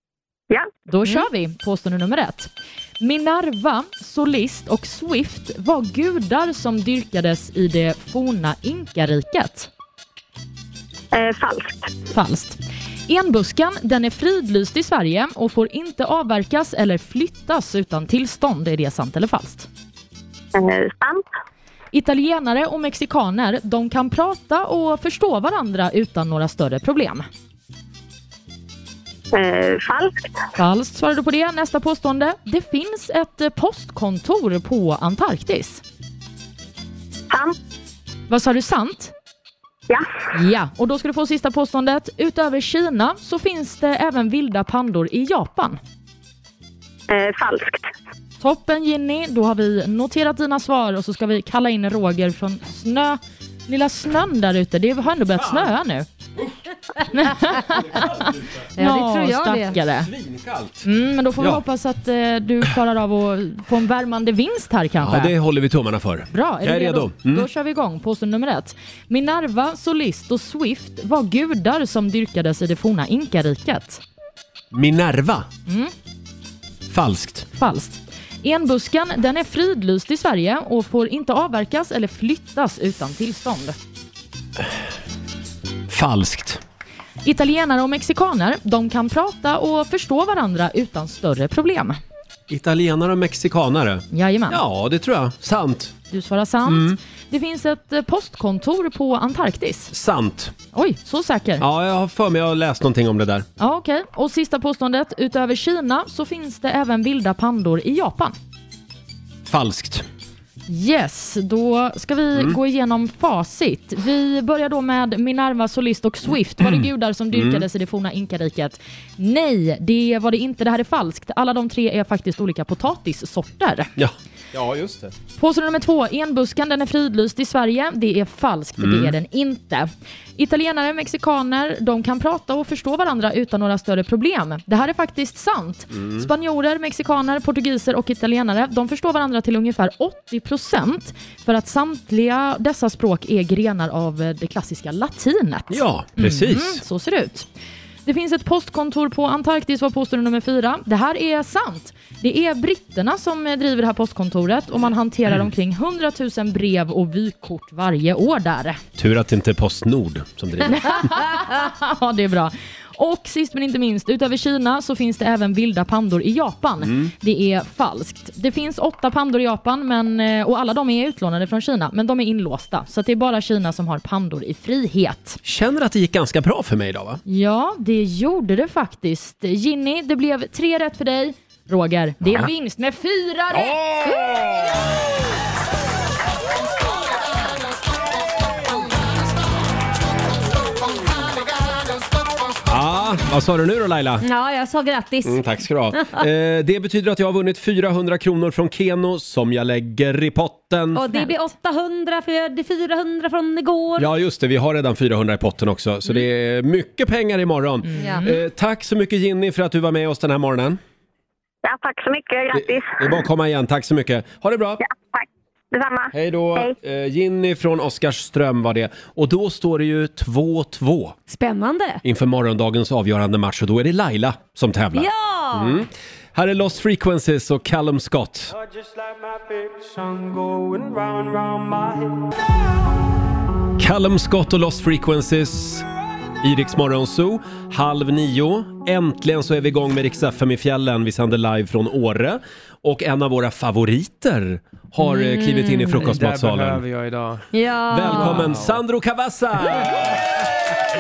Ja. Då Mm. kör vi påstående nummer ett. Minerva, Solist och Swift var gudar som dyrkades i det forna inkariket. Eh, falskt. Falskt. Enbuskan, den är fridlyst i Sverige och får inte avverkas eller flyttas utan tillstånd. Är det sant eller falskt? sant. Italienare och mexikaner, de kan prata och förstå varandra utan några större problem. Eh, falskt. Falskt svarar du på det. Nästa påstående. Det finns ett eh, postkontor på Antarktis. Sant. Vad sa du, sant? Ja. Ja, och då ska du få sista påståendet. Utöver Kina så finns det även vilda pandor i Japan. Eh, falskt. Toppen Ginny, då har vi noterat dina svar och så ska vi kalla in Roger från snö... Lilla snön där ute, det har ändå börjat snöa nu. Ja, det tror jag det. stackare. Svinkallt. Mm, men då får vi Ja. hoppas att eh, du klarar av att få en värmande vinst här kanske. Ja, det håller vi tummarna för. Bra, är jag är du redo. redo? Mm. Då kör vi igång. Påstående nummer ett. Minerva, Solist och Swift var gudar som dyrkades i det forna inkariket. Minerva. Mm, Falskt. falskt. Enbuskan, den är fridlyst i Sverige och får inte avverkas eller flyttas utan tillstånd. Falskt. Italienare och mexikaner, de kan prata och förstå varandra utan större problem. Italienare och mexikanare. Jajamän. Ja, det tror jag. Sant. Du svarar sant. Mm. Det finns ett eh, postkontor på Antarktis. Sant. Oj, så säker. Ja, jag har för mig att jag har läst någonting om det där. Ja, okej. Och sista påståendet. Utöver Kina så finns det även vilda pandor i Japan. Falskt. Yes, då ska vi Mm. gå igenom facit. Vi börjar då med Minerva, Solist och Swift. Var det gudar som dyrkades i det forna inkariket? Nej, det var det inte. Det här är falskt. Alla de tre är faktiskt olika potatissorter. Ja. Ja, just det. Påstående nummer två. Enbuskan den är fridlyst i Sverige. Det är falskt, Mm. det är den inte. Italienare, mexikaner, de kan prata och förstå varandra utan några större problem. Det här är faktiskt sant. Mm. Spanjorer, mexikaner, portugiser och italienare, de förstår varandra till ungefär 80% för att samtliga dessa språk är grenar av eh, det klassiska latinet. Ja, precis. Mhm, så ser det ut. Det finns ett postkontor på Antarktis var påstående nummer fyra. Det här är sant. Det är britterna som eh, driver det här postkontoret och man hanterar omkring 100 000 brev och vykort varje år där. Tur att det inte är Postnord som driver. ja, det är bra. Och sist men inte minst, utöver Kina så finns det även vilda pandor i Japan. Mm. Det är falskt. Det finns åtta pandor i Japan men, eh, och alla de är utlånade från Kina, men de är inlåsta. Så att det är bara Kina som har pandor i frihet. Känner att det gick ganska bra för mig idag va? Ja, det gjorde det faktiskt. Ginny, det blev tre rätt för dig Roger. Det Ja. är vinst med fyra rätt! Ja, vad sa du nu då Laila? Ja, jag sa grattis. Mm, tack ska du ha. Eh, det betyder att jag har vunnit 400 kronor från Keno som jag lägger i potten. Och det blir 800 för jag hade 400 från igår. Ja, just det. Vi har redan 400 i potten också, så det är mycket pengar imorgon. Mm. Eh, tack så mycket Ginny för att du var med oss den här morgonen. Ja, tack så mycket. Grattis. Det är bara att komma igen. Tack så mycket. Ha det bra. Detsamma. Hej då. Eh, Ginny från Oskarström var det. Och då står det ju 2-2 Spännande. inför morgondagens avgörande match och då är det Laila som tävlar. Ja! Mm. Här är Lost Frequencies och Callum Scott. Callum Scott och Lost Frequencies i Rix Morgon Zoo. Halv nio. Äntligen så är vi igång med Rix FM i fjällen. Vi sänder live från Åre. Och en av våra favoriter har eh, klivit in i Mm. Det där frukostmatsalen. behöver jag idag. Ja. Välkommen Sandro Cavazza!